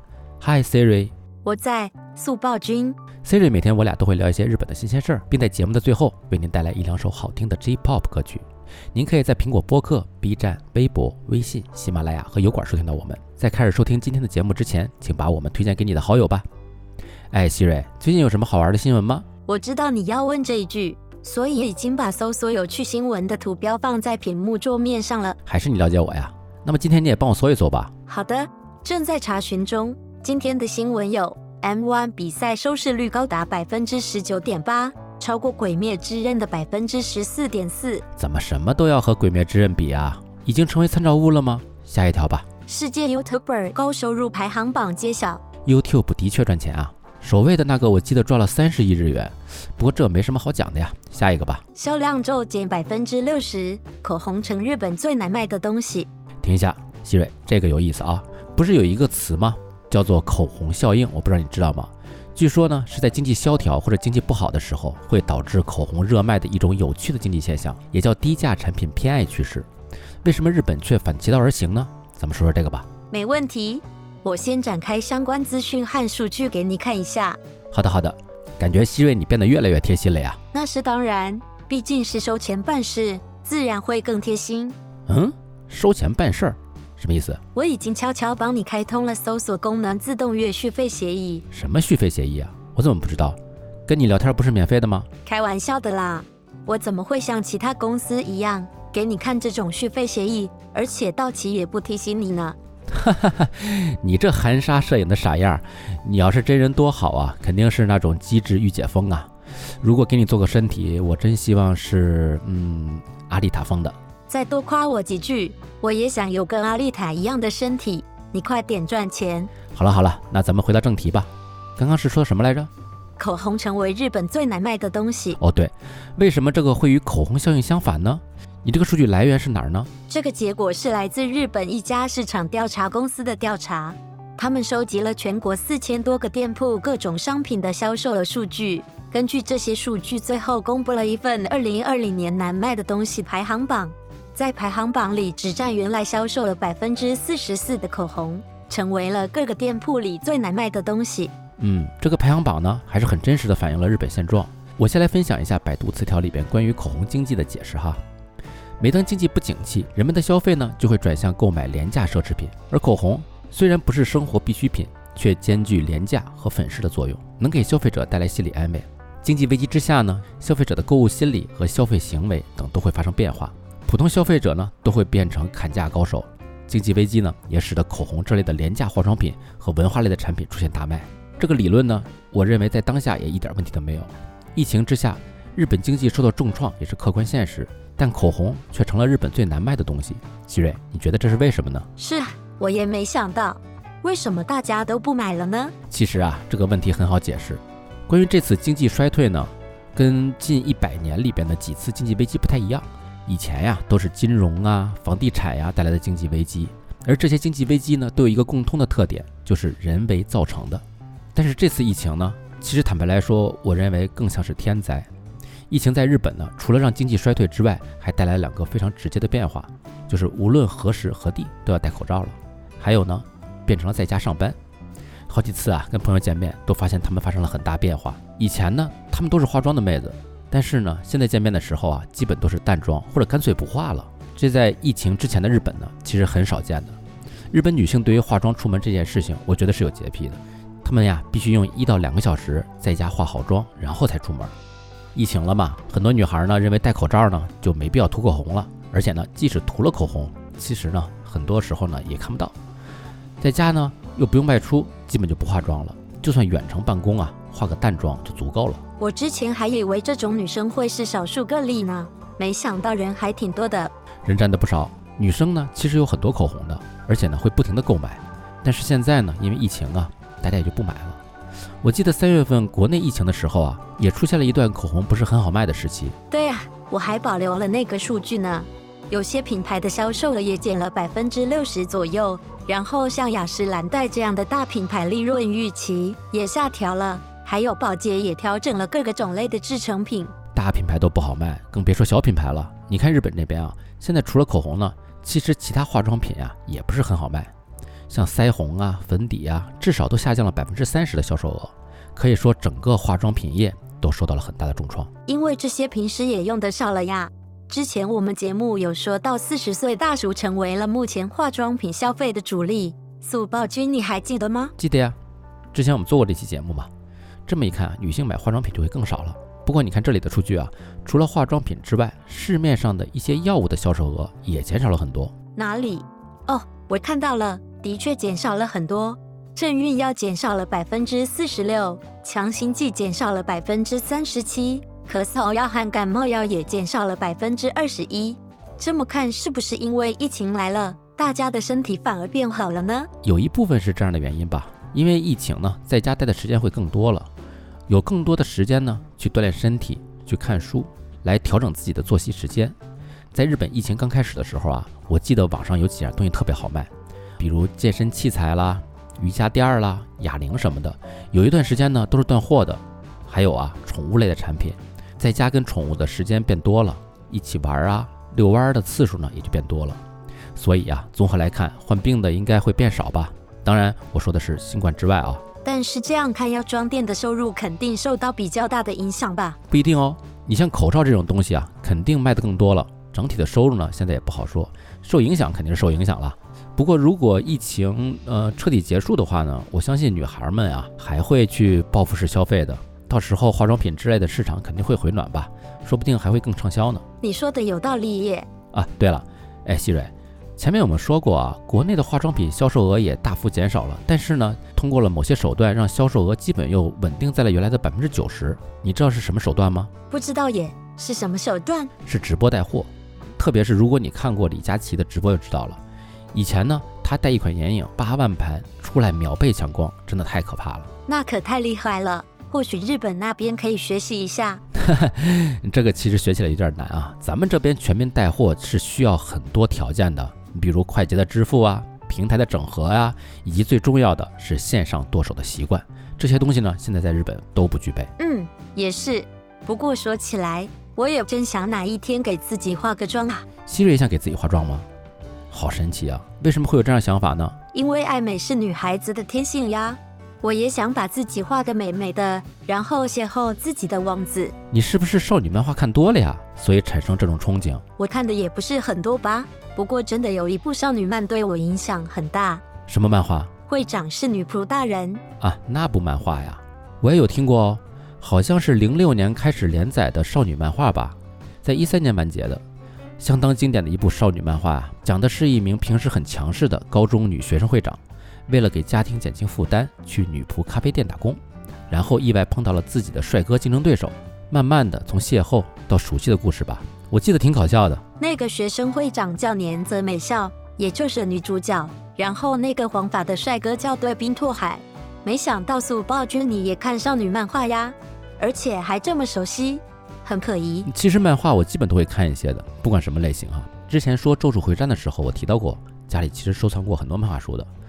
Hi Siri，我在速报君。Siri 每天我俩都会聊一些日本的新鲜事儿，并在节目的最后为您带来一两首好听的 J-pop 歌曲。您可以在苹果播客、B 站、微博、微信、喜马拉雅和油管收听到我们。在开始收听今天的节目之前，请把我们推荐给你的好友吧。哎，Siri，最近有什么好玩的新闻吗？我知道你要问这一句，所以已经把搜索有趣新闻的图标放在屏幕桌面上了。还是你了解我呀？那么今天你也帮我搜一搜吧。好的，正在查询中。今天的新闻有：M1 比赛收视率高达百分之十九点八，超过《鬼灭之刃》的百分之十四点四。怎么什么都要和《鬼灭之刃》比啊？已经成为参照物了吗？下一条吧。世界 YouTuber 高收入排行榜揭晓。YouTube 的确赚钱啊，首位的那个我记得赚了三十亿日元，不过这没什么好讲的呀。下一个吧。销量骤减百分之六十，口红成日本最难卖的东西。停一下，希瑞，这个有意思啊。不是有一个词吗？叫做口红效应，我不知道你知道吗？据说呢是在经济萧条或者经济不好的时候，会导致口红热卖的一种有趣的经济现象，也叫低价产品偏爱趋势。为什么日本却反其道而行呢？咱们说说这个吧。没问题，我先展开相关资讯和数据给你看一下。好的好的，感觉希瑞你变得越来越贴心了呀。那是当然，毕竟是收钱办事，自然会更贴心。嗯，收钱办事儿，什么意思？我已经悄悄帮你开通了搜索功能自动月续费协议。什么续费协议啊？我怎么不知道？跟你聊天不是免费的吗？开玩笑的啦，我怎么会像其他公司一样给你看这种续费协议，而且到期也不提醒你呢？你这含沙射影的傻样儿，你要是真人多好啊，肯定是那种机智御姐风啊。如果给你做个身体，我真希望是嗯阿丽塔风的。再多夸我几句，我也想有跟阿丽塔一样的身体。你快点赚钱！好了好了，那咱们回到正题吧。刚刚是说什么来着？口红成为日本最难卖的东西。哦对，为什么这个会与口红效应相反呢？你这个数据来源是哪儿呢？这个结果是来自日本一家市场调查公司的调查，他们收集了全国四千多个店铺各种商品的销售额数据。根据这些数据，最后公布了一份二零二零年难卖的东西排行榜。在排行榜里，只占原来销售了百分之四十四的口红，成为了各个店铺里最难卖的东西。嗯，这个排行榜呢，还是很真实的反映了日本现状。我先来分享一下百度词条里边关于口红经济的解释哈。每当经济不景气，人们的消费呢就会转向购买廉价奢侈品，而口红虽然不是生活必需品，却兼具廉价和粉饰的作用，能给消费者带来心理安慰。经济危机之下呢，消费者的购物心理和消费行为等都会发生变化，普通消费者呢都会变成砍价高手。经济危机呢也使得口红这类的廉价化妆品和文化类的产品出现大卖。这个理论呢，我认为在当下也一点问题都没有。疫情之下，日本经济受到重创也是客观现实。但口红却成了日本最难卖的东西。希瑞，你觉得这是为什么呢？是我也没想到，为什么大家都不买了呢？其实啊，这个问题很好解释。关于这次经济衰退呢，跟近一百年里边的几次经济危机不太一样。以前呀，都是金融啊、房地产呀带来的经济危机，而这些经济危机呢，都有一个共通的特点，就是人为造成的。但是这次疫情呢，其实坦白来说，我认为更像是天灾。疫情在日本呢，除了让经济衰退之外，还带来两个非常直接的变化，就是无论何时何地都要戴口罩了。还有呢，变成了在家上班。好几次啊，跟朋友见面都发现他们发生了很大变化。以前呢，他们都是化妆的妹子，但是呢，现在见面的时候啊，基本都是淡妆或者干脆不化了。这在疫情之前的日本呢，其实很少见的。日本女性对于化妆出门这件事情，我觉得是有洁癖的。她们呀，必须用一到两个小时在家化好妆，然后才出门。疫情了嘛，很多女孩呢认为戴口罩呢就没必要涂口红了，而且呢，即使涂了口红，其实呢很多时候呢也看不到。在家呢又不用外出，基本就不化妆了，就算远程办公啊，化个淡妆就足够了。我之前还以为这种女生会是少数个例呢，没想到人还挺多的。人占的不少，女生呢其实有很多口红的，而且呢会不停的购买。但是现在呢，因为疫情啊，大家也就不买了。我记得三月份国内疫情的时候啊，也出现了一段口红不是很好卖的时期。对呀、我还保留了那个数据呢。有些品牌的销售额也减了百分之六十左右，然后像雅诗兰黛这样的大品牌利润预期也下调了，还有宝洁也调整了各个种类的制成品。大大品牌都不好卖，更别说小品牌了。你看日本那边啊，现在除了口红呢，其实其他化妆品啊也不是很好卖，像腮红啊、粉底啊，至少都下降了百分之三十的销售额。可以说，整个化妆品业都受到了很大的重创。因为这些平时也用得少了呀。之前我们节目有说到，四十岁大叔成为了目前化妆品消费的主力。速报君，你还记得吗？记得呀，之前我们做过这期节目嘛。这么一看，女性买化妆品就会更少了。不过你看这里的数据啊，除了化妆品之外，市面上的一些药物的销售额也减少了很多。哪里？哦，我看到了，的确减少了很多。镇孕药减少了百分之四十六，强心剂减少了百分之三十七，咳嗽药和感冒药也减少了百分之二十一。这么看，是不是因为疫情来了，大家的身体反而变好了呢？有一部分是这样的原因吧，因为疫情呢，在家待的时间会更多了。有更多的时间呢，去锻炼身体，去看书，来调整自己的作息时间。在日本疫情刚开始的时候啊，我记得网上有几样东西特别好卖，比如健身器材啦、瑜伽垫儿啦、哑铃什么的。有一段时间呢都是断货的。还有啊，宠物类的产品，在家跟宠物的时间变多了，一起玩啊、遛弯的次数呢也就变多了。所以啊，综合来看，患病的应该会变少吧？当然，我说的是新冠之外啊。但是这样看，药妆店的收入肯定受到比较大的影响吧？不一定哦。你像口罩这种东西啊，肯定卖的更多了。整体的收入呢，现在也不好说。受影响肯定是受影响了。不过如果疫情呃彻底结束的话呢，我相信女孩们啊还会去报复式消费的。到时候化妆品之类的市场肯定会回暖吧，说不定还会更畅销呢。你说的有道理耶。啊，对了，哎，希蕊。前面我们说过啊，国内的化妆品销售额也大幅减少了，但是呢，通过了某些手段，让销售额基本又稳定在了原来的百分之九十。你知道是什么手段吗？不知道耶，是什么手段？是直播带货。特别是如果你看过李佳琦的直播就知道了。以前呢，他带一款眼影八万盘出来秒被抢光，真的太可怕了。那可太厉害了，或许日本那边可以学习一下。这个其实学起来有点难啊，咱们这边全面带货是需要很多条件的。比如快捷的支付啊，平台的整合呀，以及最重要的是线上剁手的习惯，这些东西呢，现在在日本都不具备。嗯，也是。不过说起来，我也真想哪一天给自己化个妆啊。希瑞也想给自己化妆吗？好神奇啊！为什么会有这样想法呢？因为爱美是女孩子的天性呀。我也想把自己画得美美的，然后邂逅自己的王子。你是不是少女漫画看多了呀？所以产生这种憧憬？我看的也不是很多吧。不过真的有一部少女漫对我影响很大。什么漫画？会长是女仆大人啊，那部漫画呀，我也有听过哦。好像是零六年开始连载的少女漫画吧，在一三年完结的，相当经典的一部少女漫画啊。讲的是一名平时很强势的高中女学生会长，为了给家庭减轻负担，去女仆咖啡店打工，然后意外碰到了自己的帅哥竞争对手，慢慢的从邂逅到熟悉的故事吧。我记得挺搞笑的。那个学生会长叫年泽美笑，也就是女主角。然后那个黄发的帅哥叫对冰拓海。没想到速报君你也看少女漫画呀，而且还这么熟悉，很可疑。其实漫画我基本都会看一些的，不管什么类型哈。之前说咒术回战的时候，我提到过家里其实收藏过很多漫画书的。